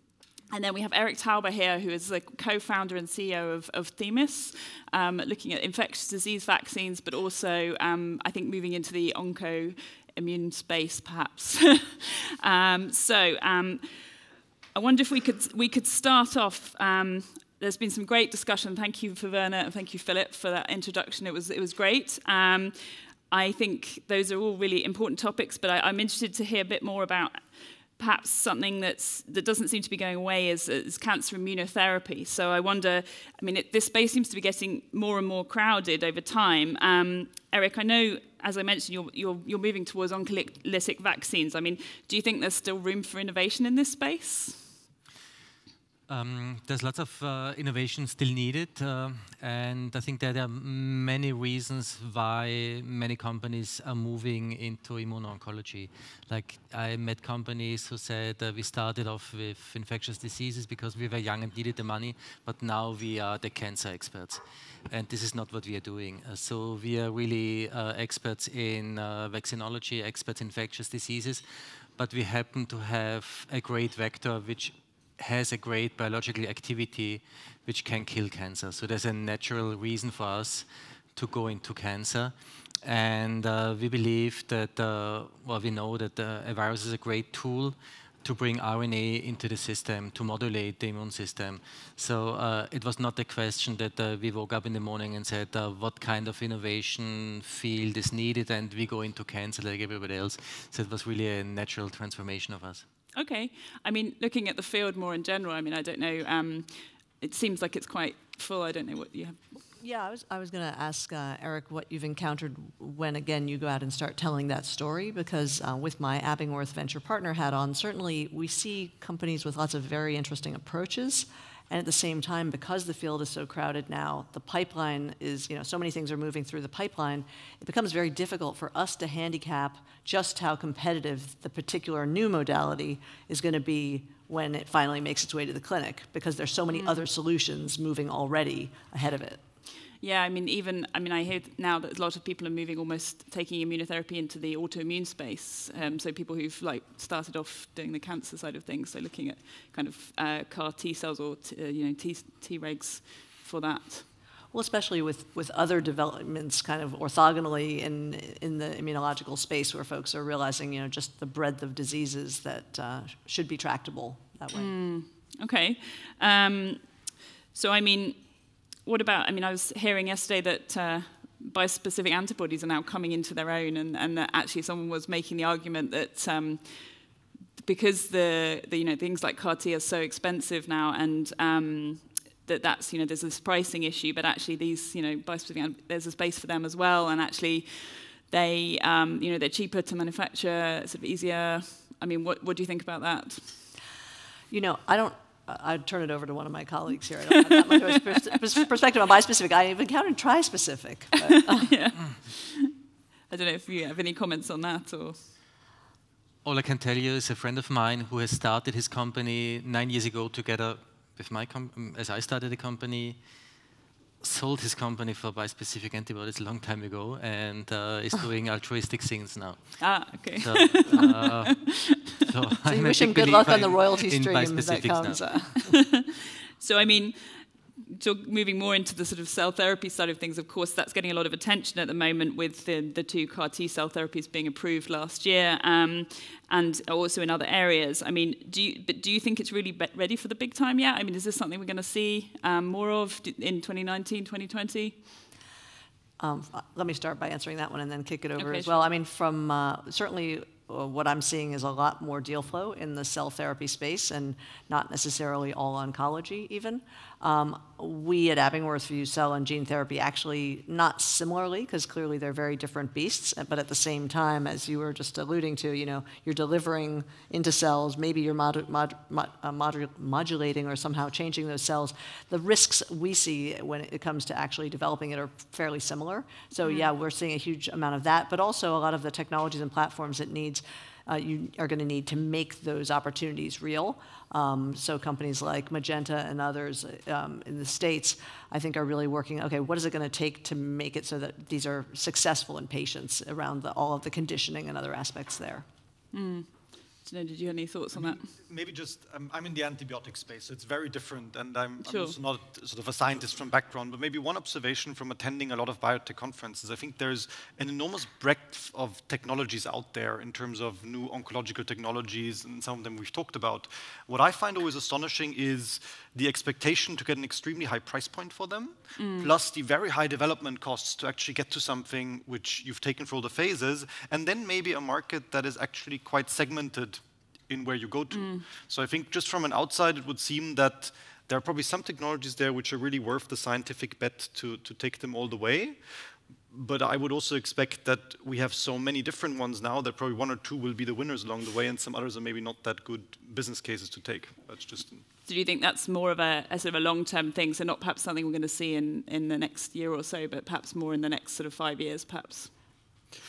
And then we have Erich Tauber here, who is the co-founder and CEO of, of Themis, um, looking at infectious disease vaccines, but also, um, I think, moving into the onco immune space, perhaps. um, so um, I wonder if we could, we could start off. Um, there's been some great discussion. Thank you for Werner and thank you, Philip, for that introduction. It was, it was great. Um, I think those are all really important topics, but I, I'm interested to hear a bit more about perhaps something that's, that doesn't seem to be going away is, is cancer immunotherapy. So I wonder, I mean, it, this space seems to be getting more and more crowded over time. Um, Erich, I know, as I mentioned, you're, you're, you're moving towards oncolytic vaccines. I mean, do you think there's still room for innovation in this space? Um, there's lots of uh, innovation still needed, uh, and I think that there are many reasons why many companies are moving into immuno-oncology. Like I met companies who said uh, we started off with infectious diseases because we were young and needed the money, but now we are the cancer experts, and this is not what we are doing. Uh, so we are really uh, experts in uh, vaccinology, experts in infectious diseases, but we happen to have a great vector which has a great biological activity which can kill cancer. So there's a natural reason for us to go into cancer. And uh, we believe that, uh, well, we know that uh, a virus is a great tool to bring RNA into the system, to modulate the immune system. So uh, it was not a question that uh, we woke up in the morning and said, uh, what kind of innovation field is needed, and we go into cancer like everybody else. So it was really a natural transformation of us. Okay. I mean, looking at the field more in general, I mean, I don't know. Um, it seems like it's quite full. I don't know what you have. Yeah, I was, I was going to ask uh, Erich what you've encountered when, again, you go out and start telling that story, because uh, with my Abingworth venture partner hat on, certainly we see companies with lots of very interesting approaches and at the same time, because the field is so crowded now, the pipeline is, you know, so many things are moving through the pipeline, it becomes very difficult for us to handicap just how competitive the particular new modality is going to be when it finally makes its way to the clinic, because there's so many mm. other solutions moving already ahead of it. Yeah, I mean, even, I mean, I hear now that a lot of people are moving almost taking immunotherapy into the autoimmune space. Um, so people who've like started off doing the cancer side of things, so looking at kind of uh, CAR T cells or, t, uh, you know, T, T-regs for that. Well, especially with, with other developments kind of orthogonally in, in the immunological space where folks are realizing, you know, just the breadth of diseases that uh, should be tractable that way. Mm, okay. Um, so, I mean, what about, I mean, I was hearing yesterday that uh, bispecific antibodies are now coming into their own, and, and that actually someone was making the argument that um, because the, the, you know, things like CAR T are so expensive now, and um, that that's, you know, there's this pricing issue, but actually these, you know, bispecific, there's a space for them as well, and actually they, um, you know, they're cheaper to manufacture, sort of easier. I mean, what, what do you think about that? You know, I don't I'd turn it over to one of my colleagues here. I don't have that much perspective on bispecific. I've encountered trispecific. But, uh. yeah. I don't know if you have any comments on that or. All I can tell you is a friend of mine who has started his company nine years ago together with my com- as I started the company sold his company for bispecific antibodies a long time ago and uh, is doing altruistic things now. Ah, okay. So, uh, so, so wish him good luck on the royalty stream that comes. so I mean, moving more into the sort of cell therapy side of things, of course, that's getting a lot of attention at the moment with the, the two CAR T cell therapies being approved last year, um, and also in other areas. I mean, do you, but do you think it's really ready for the big time yet? I mean, is this something we're going to see um, more of in 2019, 2020? Um, let me start by answering that one and then kick it over okay, as well. Sure. I mean, from uh, certainly uh, what I'm seeing is a lot more deal flow in the cell therapy space and not necessarily all oncology even. Um, we at Abingworth view cell and gene therapy actually not similarly, because clearly they're very different beasts, but at the same time, as you were just alluding to, you know, you're delivering into cells, maybe you're mod mod mod uh, modulating or somehow changing those cells. The risks we see when it comes to actually developing it are fairly similar. So mm -hmm. yeah, we're seeing a huge amount of that, but also a lot of the technologies and platforms it needs uh, you are going to need to make those opportunities real. Um, so companies like Magenta and others um, in the States, I think are really working, okay, what is it going to take to make it so that these are successful in patients around the, all of the conditioning and other aspects there? Mm. Did you have any thoughts on that? Maybe just, um, I'm in the antibiotic space, so it's very different, and I'm, sure. I'm, also not sort of a scientist from background, but maybe one observation from attending a lot of biotech conferences, I think there's an enormous breadth of technologies out there in terms of new oncological technologies, and some of them we've talked about. What I find always astonishing is the expectation to get an extremely high price point for them, mm. plus the very high development costs to actually get to something which you've taken through all the phases, and then maybe a market that is actually quite segmented in where you go to. Mm. So I think just from an outside, it would seem that there are probably some technologies there which are really worth the scientific bet to, to take them all the way. But I would also expect that we have so many different ones now that probably one or two will be the winners along the way, and some others are maybe not that good business cases to take. That's just. Do you think that's more of a, a sort of a long-term thing? So not perhaps something we're going to see in, in the next year or so, but perhaps more in the next sort of five years, perhaps.